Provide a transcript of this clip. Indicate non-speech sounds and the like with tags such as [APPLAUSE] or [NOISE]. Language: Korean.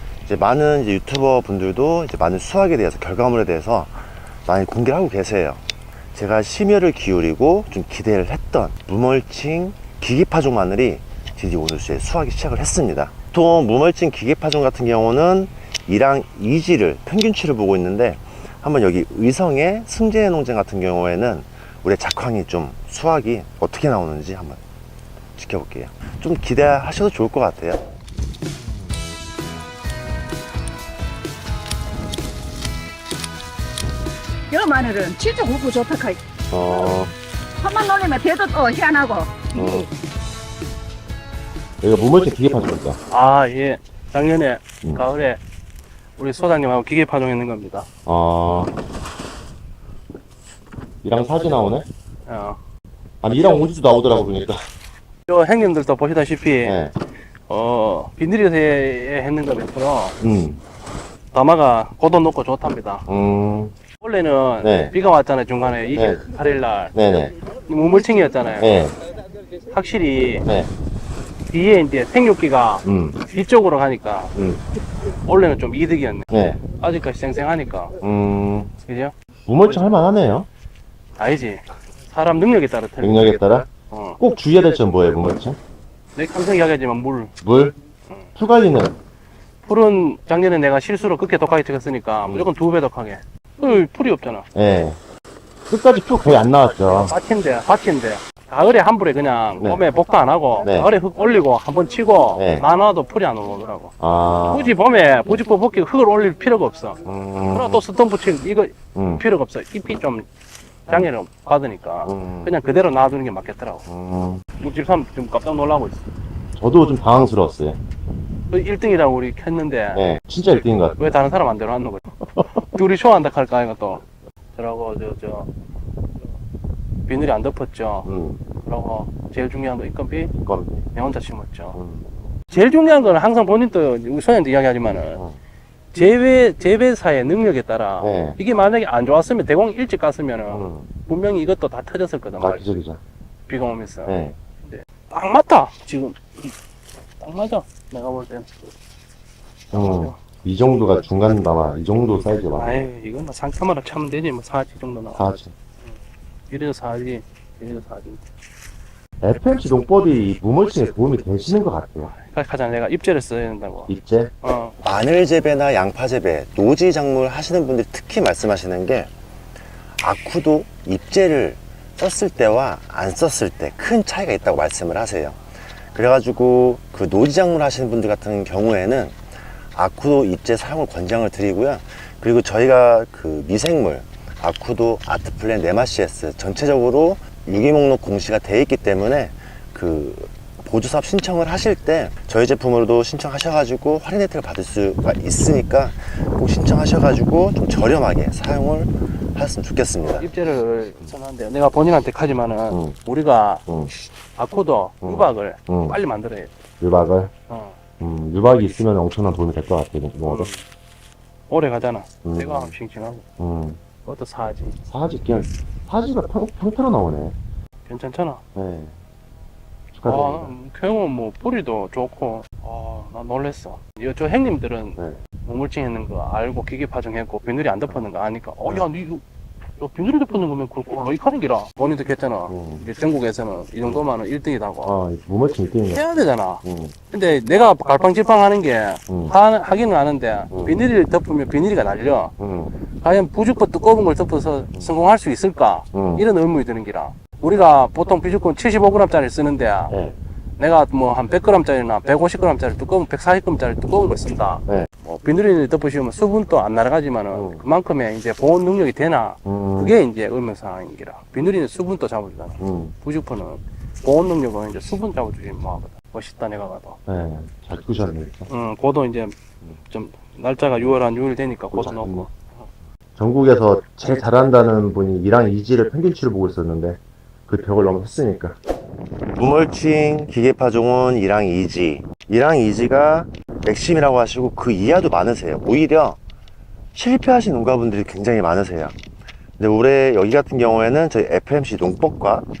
이제 많은 이제 유튜버 분들도 이제 마늘 수확에 대해서 결과물에 대해서 많이 공개를 하고 계세요. 제가 심혈을 기울이고 좀 기대를 했던 무멀칭 기기파종 마늘이 드디어 오늘 이제 수확이 시작을 했습니다. 보통 무멀칭 기계파종 같은 경우는 1랑 2지를 평균치를 보고 있는데 한번 여기 의성의 승재 농장 같은 경우에는 우리 작황이 좀 수확이 어떻게 나오는지 한번 지켜볼게요. 좀 기대하셔도 좋을 것 같아요. 여 마늘은 진짜 굵고 좋다 카이 어, 한번 놀리면 대도 또 희한하고 어. 여기가 무멀칭 기계 파종이죠. 아, 예. 작년에 음. 가을에 우리 소장님하고 기계 파종했는 겁니다. 어, 2랑 4지 나오네? 어. 아니, 2랑 5지도 나오더라고, 보니까. 요 형님들도 보시다시피, 네. 어, 비닐에에 했는 거 밑으로 음, 다마가 고도 높고 좋답니다. 음, 원래는 네. 비가 왔잖아요, 중간에. 네. 28일 날. 네네. 무물층이었잖아요. 네, 확실히 네. 뒤에 이제 생육기가 음, 뒤쪽으로 가니까 음, 원래는 좀 이득이었네. 네. 아직까지 쌩쌩하니까. 음, 그죠? 무멀칭 할만하네요. 아니지. 사람 능력에 따라 틀려. 능력에 따라? 어. 꼭 주의해야 될 점 뭐예요, 무멀칭? 내 항상 이야기하지만 물. 물? 풀 관리는? 풀은 작년에 내가 실수로 그렇게 독하게 찍었으니까 음. 무조건 두 배 독하게. 어, 풀이 없잖아. 예. 끝까지 풀 거의 안 나왔죠. 밭인데, 밭인데. 가을에 한 불에 그냥 네. 봄에 복도 안 하고 네. 가을에 흙 올리고 한 번 치고 네. 나눠도 풀이 안 올라오더라고. 아. 굳이 봄에 부직포 벗기 흙을 올릴 필요가 없어. 음, 그리고 또 스톤 붙이고 이거 음, 필요가 없어. 잎이 좀 장애를 받으니까 음, 그냥 그대로 놔두는 게 맞겠더라고. 음. 우리 집사람 지금 깜짝 놀라고 있어. 저도 좀 당황스러웠어요. 1등이라고 우리 했는데 예. 진짜 1등인 것 같아요. 왜 다른 사람 안 데려왔노? 그래? [LAUGHS] 둘이 쇼한다 할까 이거 또. 저라고 저 저 비늘이 안 덮었죠. 음, 그러고 제일 중요한 거 인건비 내 혼자 심었죠. 음, 제일 중요한 건 항상 본인도 우리 소장님도 이야기하지만은 음. 재배 재배사의 능력에 따라 네. 이게 만약에 안 좋았으면 대공 일찍 갔으면은 음. 분명히 이것도 다 터졌을 거단 아, 말이야. 기적이죠. 비가 오면서 예. 딱 맞다 지금 딱 맞아 내가 볼 때는. 음, 이 정도가 중간 담아, 이 정도 사이즈가 아유 이건 뭐 상처마다 차면 되지 뭐 사지 정도 나와. 사지. 이래서 사지 이래서 사지. FMC 농법이 무멀칭에 도움이 되시는 것 같아요. 가장 내가 입재를 써야 된다고. 입제? 어. 마늘 재배나 양파 재배, 노지 작물 하시는 분들이 특히 말씀하시는 게 아쿠도 입제를 썼을 때와 안 썼을 때 큰 차이가 있다고 말씀을 하세요. 그래가지고 그 노지 작물 하시는 분들 같은 경우에는 아쿠도 입제 사용을 권장을 드리고요. 그리고 저희가 그 미생물 아쿠도 아트플랜 네마시에스 전체적으로 유기목록 공시가 돼 있기 때문에 그 보조사업 신청을 하실 때 저희 제품으로도 신청하셔가지고 할인 혜택을 받을 수가 있으니까 꼭 신청하셔가지고 좀 저렴하게 사용을 하셨으면 좋겠습니다. 입재를 써놨는데 내가 본인한테 하지만은 응. 우리가 응. 아쿠도 응. 유박을 응. 빨리 만들어야 돼. 유박을 어. 음, 유박이 있으면 엄청난 도움이 될 것 같아요. 농어도. 오래 가잖아. 음. 내가 싱싱하고 음, 그것도 사지. 사지 그냥 사지가 평, 평타로 나오네. 괜찮잖아. 네. 아, 축하드립니다. 경은 뭐 뿌리도 좋고. 아, 나 놀랬어. 이저 형님들은 네. 우물증 있는 거 알고 기계 파종했고 비늘이 안 덮었는 거 아니까 어, 야, 니 이거 야, 비늘이 덮었는 거면 그걸 로이카는 기라. 본인도 했잖아. 음. 이제 전국에서는 이 정도면은 1등이다고. 아, 무멀칭 1등이네. 해야 되잖아. 음, 근데 내가 갈팡질팡 하는 게 음, 하, 하기는 하는데 음. 비닐을 덮으면 비닐이가 날려. 음, 과연 부직포 두꺼운 걸 덮어서 성공할 수 있을까? 음. 이런 의문이 드는 기라. 우리가 보통 비주권 75g짜리 쓰는데 네. 내가 뭐 한 100g짜리나 150g짜리 두꺼운 140g짜리 두꺼운 걸 쓴다. 네. 뭐 비닐을 덮으시면 수분도 안 날아가지만은 음. 그만큼의 이제 보온 능력이 되나 음, 그게 이제 의문사항인 기라. 비닐은 수분도 잡아주잖아. 음, 부직포는 보온 능력은 이제 수분 잡아주지 뭐 하거든. 멋있다 내가 봐도. 네. 잘 꾸셨네. 응, 고도 이제 좀 날짜가 6월 한 6일 되니까 고도 그렇죠. 넣고. 전국에서 제일 잘한다는 분이 2랑 2지를 평균치를 보고 있었는데 그 벽을 넘어섰으니까. 무멀칭 기계 파종은 2랑 2지. 2랑 2지가 맥심이라고 하시고 그 이하도 많으세요. 오히려 실패하신 농가분들이 굉장히 많으세요. 근데 올해 여기 같은 경우에는 저희 FMC 농법과